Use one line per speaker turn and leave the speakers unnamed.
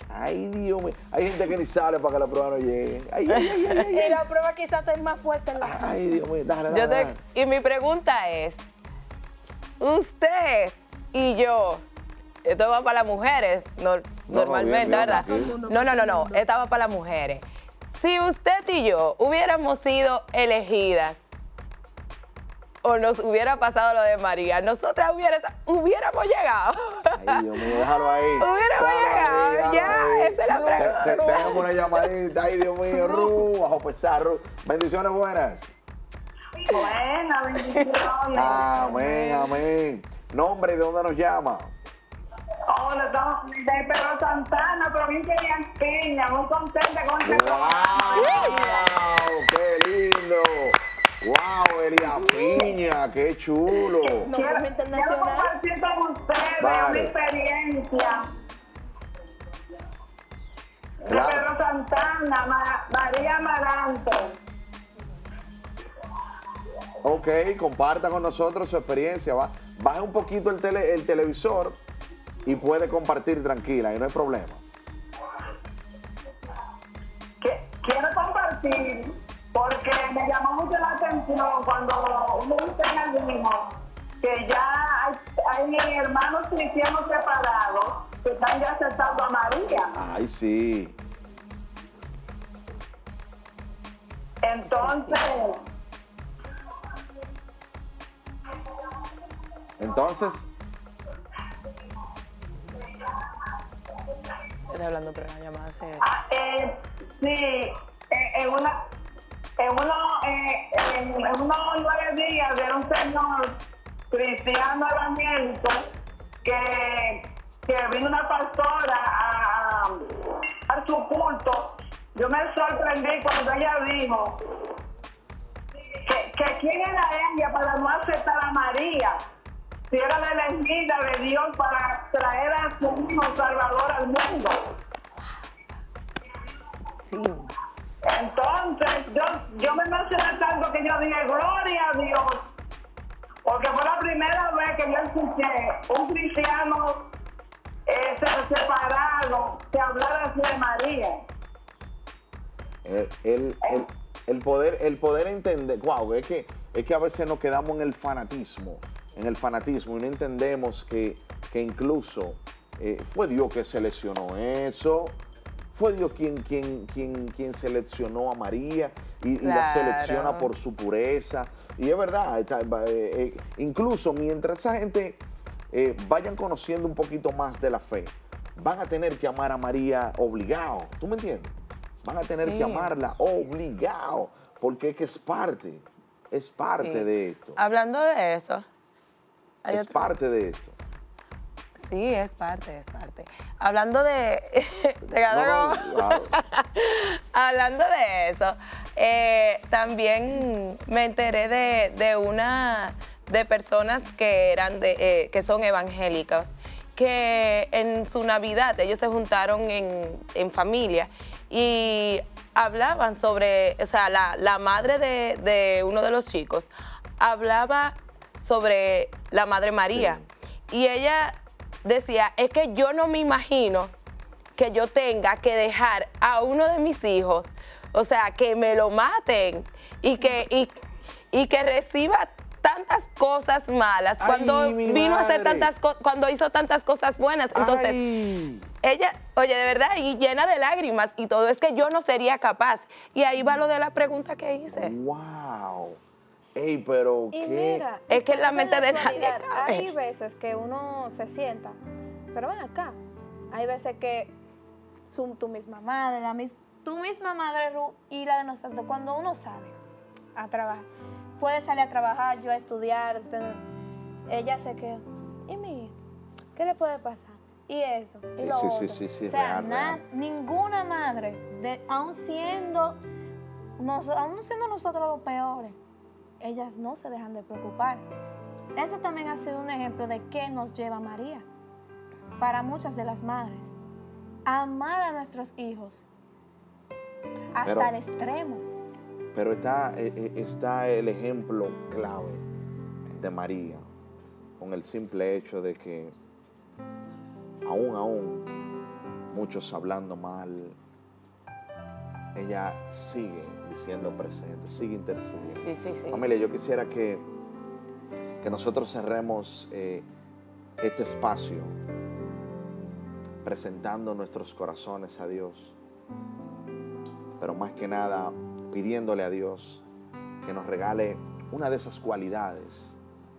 Ay, Dios mío. Hay gente que ni sale para que la prueba no llegue. Ay, ay, ay, ay, ay.
Y la prueba quizás esté más fuerte en la casa.
Ay, Dios mío. Dale, dale,
Yo te-
dale.
y mi pregunta es, usted y yo, esto va para las mujeres no-
no,
normalmente,
bien,
¿verdad? No, no, no, no, esta va para las mujeres. Si usted y yo hubiéramos sido elegidas o nos hubiera pasado lo de María, nosotras hubiera- hubiéramos llegado.
Ay, Dios mío, déjalo ahí.
Hubiéramos
Déjalo
llegado, ya, esa es la pregunta.
te- Tenemos una llamadita. Ay, Dios mío, Ru, bajo pesar, Ru. Bendiciones buenas.
Buena, bendiciones.
Amén, amén. Nombre y de dónde nos llama.
Hola, estamos de Pedro Santana, provincia de Anqueña. Muy contenta con este
¡Wow! ¡Qué lindo! ¡Wow, Elia Piña! ¡Qué chulo!
No,
Quiero, quiero compartir con ustedes
Vale.
una experiencia.
Claro.
Pedro Santana, Ma- María Amaranto.
Ok, comparta con nosotros su experiencia. Va. Baje un poquito el, tele- el televisor y puede compartir tranquila, y no hay problema.
que quiero compartir porque me llamó mucho la atención cuando un usted dijo que ya hay, hay hermanos cristianos separados que están ya aceptando a María.
Ay, sí.
Entonces,
Entonces,
Estoy hablando, pero la llamada se...
ah, eh, sí, eh, en una en uno, eh, en, unos nueve días de un señor cristiano evangélico que, que vino una pastora a, a, a su culto. Yo me sorprendí cuando ella dijo que, que quién era ella para no aceptar a María, si era la elegida de Dios para traer a su hijo Salvador al mundo. Entonces, yo, yo me emocioné tanto que yo dije, gloria a Dios, porque fue la primera vez que yo escuché un cristiano eh, se- separado que hablara de María.
el, el- el- el poder, el poder entender, wow, es que, es que a veces nos quedamos en el fanatismo, en el fanatismo y no entendemos que, que incluso eh, fue Dios que seleccionó eso, fue Dios quien, quien, quien, quien seleccionó a María y, y la selecciona por su pureza. Y es verdad, está- eh, eh, incluso mientras esa gente eh, vayan conociendo un poquito más de la fe, van a tener que amar a María obligado. ¿Tú me entiendes? Van a tener
Sí.
que amarla obligado, porque es que es parte, es parte
Sí.
de esto.
Hablando de eso, hay
Es
otro-
parte de esto.
Sí, es parte, es parte. Hablando de... te
No.
Hablando de eso, eh, también me enteré de, de una de personas que eran de, eh, que son evangélicas, que en su Navidad ellos se juntaron en, en familia y hablaban sobre, o sea, la, la madre de, de uno de los chicos hablaba sobre la Madre María. Y ella decía, es que yo no me imagino que yo tenga que dejar a uno de mis hijos, o sea, que me lo maten y que, y, y que reciba tantas cosas malas
Ay,
cuando vino a hacer tantas cuando hizo tantas cosas buenas. Entonces,
Ay.
ella, oye, de verdad, y llena de lágrimas y todo, es que yo no sería capaz. Y ahí va lo de la pregunta que hice.
Wow. Ey, pero
Y
qué.
mira,
Es que
y
la mente de nadie.
Hay veces que uno se sienta, pero ven acá, hay veces que su- tu misma madre, la mis, tu misma madre Ru, y la de nosotros, cuando uno sale a trabajar, puede salir a trabajar, yo a estudiar, usted- ella se queda, ¿y mi? ¿Qué le puede pasar? Y esto, y
Sí,
lo
sí, sí,
otro.
sí, sí,
o sea,
real,
na-
real.
ninguna madre, de, aún siendo nos- aún siendo nosotros los peores, ellas no se dejan de preocupar. Ese también ha sido un ejemplo de qué nos lleva María. Para muchas de las madres, amar a nuestros hijos hasta
Pero-
el extremo.
Pero está, eh, eh, está el ejemplo clave de María, con el simple hecho de que aún, aún, muchos hablando mal, ella sigue diciendo presente, sigue intercediendo.
Sí, sí, sí.
Familia, yo quisiera que, que nosotros cerremos eh, este espacio presentando nuestros corazones a Dios, pero más que nada pidiéndole a Dios que nos regale una de esas cualidades